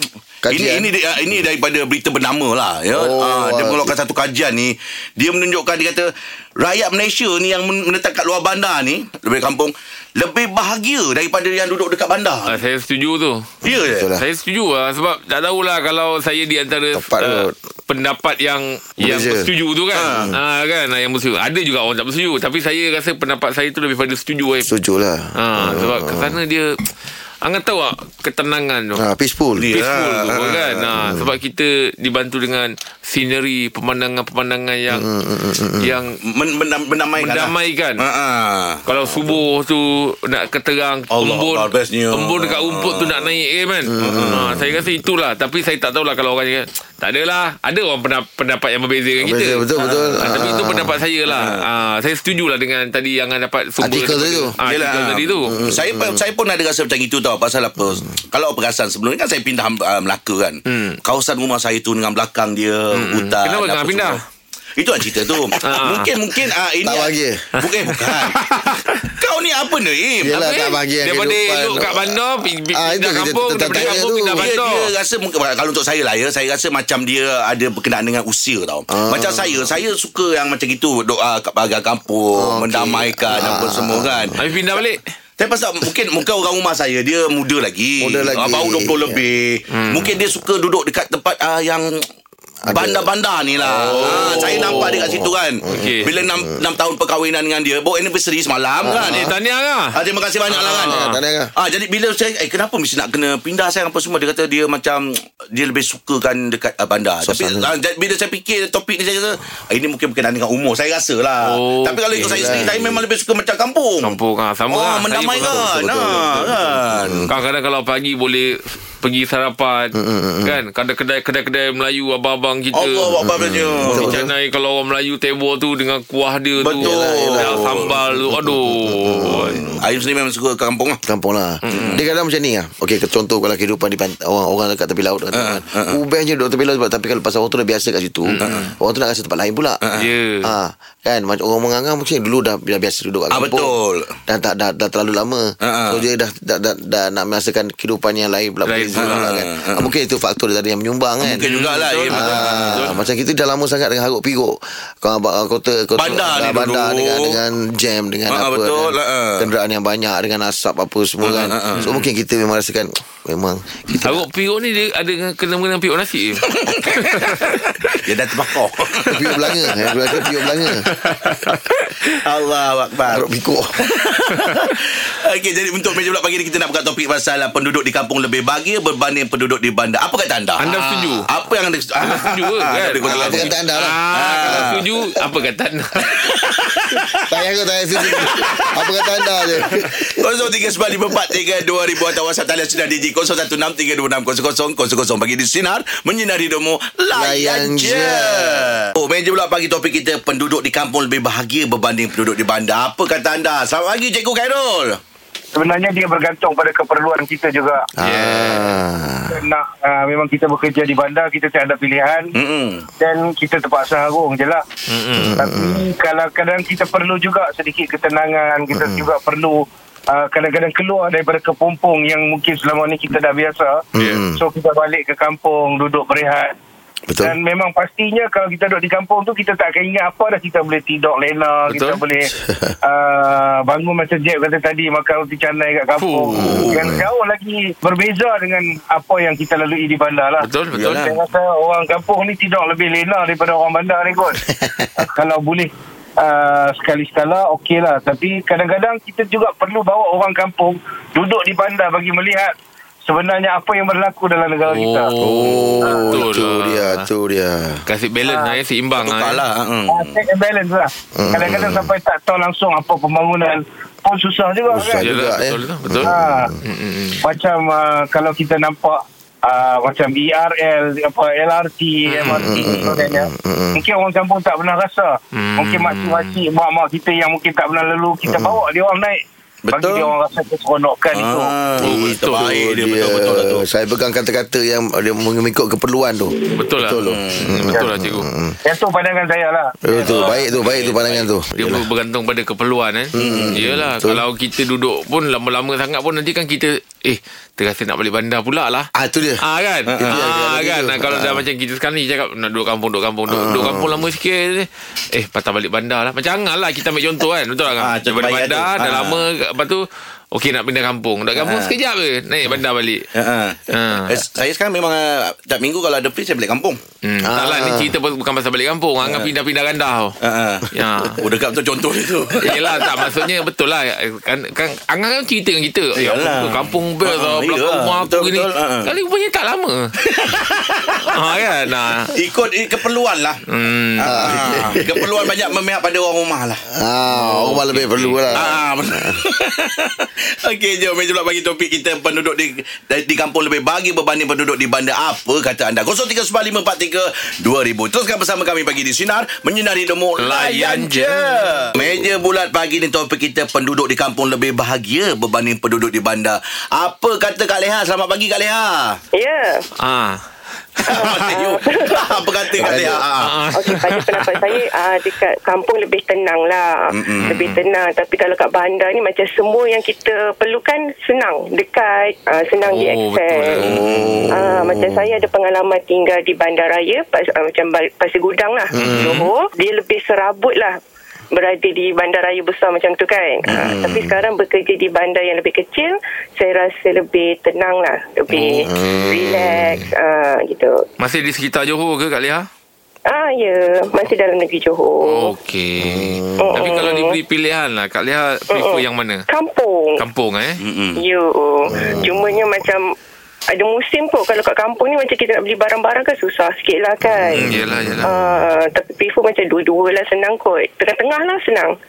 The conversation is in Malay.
Ini Kajian? ini dia- ini daripada berita bernama lah ya. Oh, Oh, dia ah, mengeluarkan satu kajian ni, dia menunjukkan dia kata rakyat Malaysia ni yang men- menetap kat luar bandar ni, lebih kampung, lebih bahagia daripada yang duduk dekat bandar. Ah, saya setuju tu. Ya. Betul lah. Saya setuju lah sebab tak tahulah kalau saya di antara Tepat ah, kot. pendapat yang yang Berbeza. bersetuju tu kan. Ha. kan yang bersetuju. Ada juga orang tak bersetuju tapi saya rasa pendapat saya tu lebih pada setuju eh. Setuju lah Ha, sebab ke sana dia Angkat tahu tak ketenangan tu. ha, Peaceful Dia. peaceful Ya. tu pun kan. Ha, sebab kita dibantu dengan scenery, pemandangan-pemandangan yang yang Men- mendam- mendamaikan. lah. mendamaikan. Ha ah. Kalau subuh tu nak keterang Allah embun Allah, bestnya. embun dekat rumput tu nak Ah. naik kan man. Ha, saya rasa itulah tapi saya tak tahulah kalau orang cakap tak adalah. Ada orang pendapat, pendapat yang berbeza dengan kita. Betul, betul, betul. Ha, tapi itu Ha. pendapat saya lah. Ha, saya setujulah dengan tadi yang dapat sumber Artikel tadi tu. Mm. Ha, artikel Yelah. tadi tu. Hmm. Saya pun- saya pun ada rasa macam itu tau pasal apa? Kalau perasan sebelum ni kan saya pindah uh, Melaka kan. Kawasan rumah saya tu dengan belakang dia hutan. Hmm. Kenapa apa kau nak pindah? semua. Itu kan cerita tu. mungkin mungkin ah ini Tak bahagia. Bukan bukan. Kau ni apa ni? Im? Yelah Apa? tak bahagia Daripada kehidupan. elok kat bandar pi- pi- Ah, itu Pindah kita kampung tetap Daripada tanya kampung tu. pindah Dia, bandar dia rasa mungkin- Kalau untuk saya lah ya Saya rasa macam dia Ada berkenaan dengan usia tau Macam saya Saya suka yang macam gitu Doa kat bahagian kampung Mendamaikan Apa semua kan Habis pindah balik Ah. Tapi pasal mungkin mungkin orang rumah saya dia muda lagi. Muda lagi. Ah, baru 20 lebih. Mungkin dia suka duduk dekat tempat ah, yang bandar-bandar ni lah. Oh. Ha, saya nampak dia kat situ kan. Okey. Bila 6, 6 tahun perkahwinan dengan dia, bawa anniversary semalam kan. Dia Eh tak tahniah lah Ah, terima kasih banyak lah kan Ah, tak ada kan? ah, Jadi bila saya Eh kenapa mesti nak kena Pindah saya apa semua Dia kata dia macam Dia lebih sukakan Dekat ah, bandar Tapi Suasana. ah, jadi bila saya fikir Topik ni saya kata ah, Ini mungkin berkenaan dengan umur Saya rasa lah Oh, Tapi kalau ikut saya sendiri Saya memang lebih suka macam kampung Kampung ah, sama Oh lah. Saya mendamai pun sama. kan Nah kan Kadang-kadang kalau pagi boleh Pergi sarapan Kan Ada kedai- kedai-kedai Melayu Abang-abang kita hmm, Allah Akbar belanya Rencanai kalau orang Melayu tebur tu Dengan kuah dia tu Betul. Yelah, yelah. Dan sambal tu Aduh Aim sendiri memang suka ke kampung lah Kampung lah mm-hmm. Dia kadang macam ni lah Okay contoh kalau kehidupan di pant- Orang-orang dekat tepi laut Ha, uh, uh, Ubah je duduk tepi laut sebab, Tapi kalau pasal orang tu dah biasa kat situ uh, Orang tu nak rasa tempat lain pula Ha, uh, Ya. Kan macam orang mengangang Mungkin dulu dah, dah biasa duduk Ah, kat kampung betul. Dan tak, dah, dah terlalu lama ah. So dia dah, dah, dah, dah nak merasakan kehidupan yang lain pula Lain Berbeza pula. pula kan Ah, Mungkin itu faktor dia tadi yang menyumbang kan Ha, Mungkin jugalah Hmm, betul. Aim Ah, macam kita dah lama sangat dengan haruk piruk. Kau abang kota kota Bandar ni ah, bandar dulu. dengan dengan jam dengan Ah, ah, apa betul dengan lah, ah. kenderaan yang banyak dengan asap apa semua kan. So mungkin kita memang rasakan memang kita Haruk piruk ni dia ada kena-mengena piruk nasi ke? Dia dah terbakar Piuk belanga eh, Belanga piuk belanga Allah Akbar Haruk pikuk Okey, jadi untuk meja bulat pagi ni kita nak buka topik pasal uh, penduduk di kampung lebih bahagia berbanding penduduk di bandar. Apa kata anda? Anda Ah. setuju? Apa yang anda setuju? Ah, Anda setuju ke, kan? Apa kata anda lah Ah, kalau setuju Apa kata anda Tak payah kau tak payah setuju Apa kata anda je 0395432000 atau WhatsApp talian sinar DJ 0163260000 bagi di sinar menyinari hidupmu layan Layan je. je. Oh, meja bulat pagi topik kita penduduk di kampung lebih bahagia berbanding penduduk di bandar. Apa kata anda? Selamat pagi Cikgu Khairul. sebenarnya dia bergantung pada keperluan kita juga. Ah, Kita Nak uh, memang kita bekerja di bandar kita tak ada pilihan Hmm. dan kita terpaksa harung je lah. Tapi kalau kadang kita perlu juga sedikit ketenangan, kita juga perlu uh, kadang-kadang keluar daripada kepompong yang mungkin selama ni kita dah biasa. Mm-mm. So kita balik ke kampung, duduk berehat. Betul. Dan memang pastinya kalau kita duduk di kampung tu kita tak akan ingat apa dah kita boleh tidur lena, Betul. kita boleh uh, bangun macam Jeb kata tadi makan roti canai kat kampung. Fuh. Yang jauh lagi berbeza dengan apa yang kita lalui di bandar lah. Betul, betul. Saya rasa orang kampung ni tidur lebih lena daripada orang bandar ni kot. Ah, kalau boleh Uh, sekali-sekala okey lah tapi kadang-kadang kita juga perlu bawa orang kampung duduk di bandar bagi melihat sebenarnya apa yang berlaku dalam negara Ah, kita Oh Itu lah. dia Itu dia Kasih balance lah ya Seimbang lah Tukarlah. Hmm. Ah, check and balance lah. Kadang-kadang sampai tak tahu langsung apa pembangunan pun susah juga Susah kan. juga. ya. eh. Yelah, betul, betul, betul. Ah. Ha. Macam ah, kalau kita nampak ah, macam BRL, apa LRT, MRT dan sebagainya. kan, ya. Mungkin orang kampung tak pernah rasa. Mungkin makcik-makcik, mak-mak kita yang mungkin tak pernah lalu, kita bawa dia orang naik Bagi Betul. dia orang rasa keseronokan itu. Ah, Oh, oh, betul. terbaik dia lah Dia- betul betul betul. Saya pegang kata-kata yang dia mengikut keperluan tu. Betul lah. Betul tu. Hmm, Betul lah cikgu. Yang tu pandangan saya lah. Eh, tu baik tu, baik tu pandangan tu. Ya. Dia perlu bergantung pada keperluan eh. Hmm, Yelah betul. Kalau kita duduk pun Lama-lama sangat pun Nanti kan kita Eh Terasa nak balik bandar pula lah Ah tu dia. Ah kan Ha, Itu dia, dia Ah lagi kan tu. Ah, Kalau Ah. dah macam kita sekarang ni Cakap nak duduk kampung Duduk kampung Duduk, Ah. duduk kampung lama sikit Eh patah balik bandar lah Macam Angal lah Kita ambil contoh kan Betul lah kan Ah, contoh Daripada baik bandar tu. Dah Ah. lama Lepas tu Okey nak pindah kampung Duduk kampung Ah. sekejap je Naik bandar balik Ha. Ah. Eh, saya sekarang memang ah, tiap minggu kalau ada free saya balik kampung. hmm. Tak lah ni Ah. cerita pun bukan pasal balik kampung Angal pindah-pindah randau Ha. Ya. Oh dekat betul contoh dia tu. Yelah tak maksudnya betul lah kan kan Angan kan cerita dengan kita eh, apa Yalah. tu, kampung bel Ah, lah belakang yalah. rumah aku Betul, gini betul, ah. kali rupanya tak lama ha kan nah Ikut eh, keperluan lah. hmm Ah, keperluan banyak memihak pada orang rumah lah. Ah, orang lebih perlu lah. Ah, betul. Okey, jom meja pula bagi topik kita penduduk di di kampung lebih bagi berbanding penduduk di bandar apa kata anda? 0395432000. Teruskan bersama kami pagi di sinar menyinari demo layan je. Meja bulat pagi ni topik kita penduduk di kampung lebih bahagia berbanding penduduk di bandar. Apa kata Kak Leha? Selamat pagi Kak Leha. Ya. ah Masih you. apa kata Kak Leha? Ah. ah Okey, pada pendapat saya uh, dekat kampung lebih tenang lah. Mm-mm. Lebih tenang. Tapi kalau kat bandar ni macam semua yang kita perlukan senang. Dekat, uh, senang Oh, oh, diakses. betul. Oh. Uh, macam saya ada pengalaman tinggal di bandaraya, pas, uh, macam Bal- Pasir Gudang lah. Mm. Johor, dia lebih serabut lah berada di bandaraya besar macam tu kan. Hmm. tapi sekarang bekerja di bandar yang lebih kecil, saya rasa lebih tenang lah, lebih relax uh, gitu. masih di sekitar Johor ke Kak Leah Ah ya, masih dalam negeri Oh. Johor. okey Oh. tapi kalau diberi pilihan lah Kak Leah prefer yang mana Kampung. kampung eh Hmm. Mm-mm. Ya. Oh. Cumanya macam ada musim kot kalau kat kampung ni macam kita nak beli barang-barang kan susah sikit lah kan. Hmm, yelah, yelah. Ah, tapi prefer macam dua-dua lah senang kot. Tengah-tengah lah senang.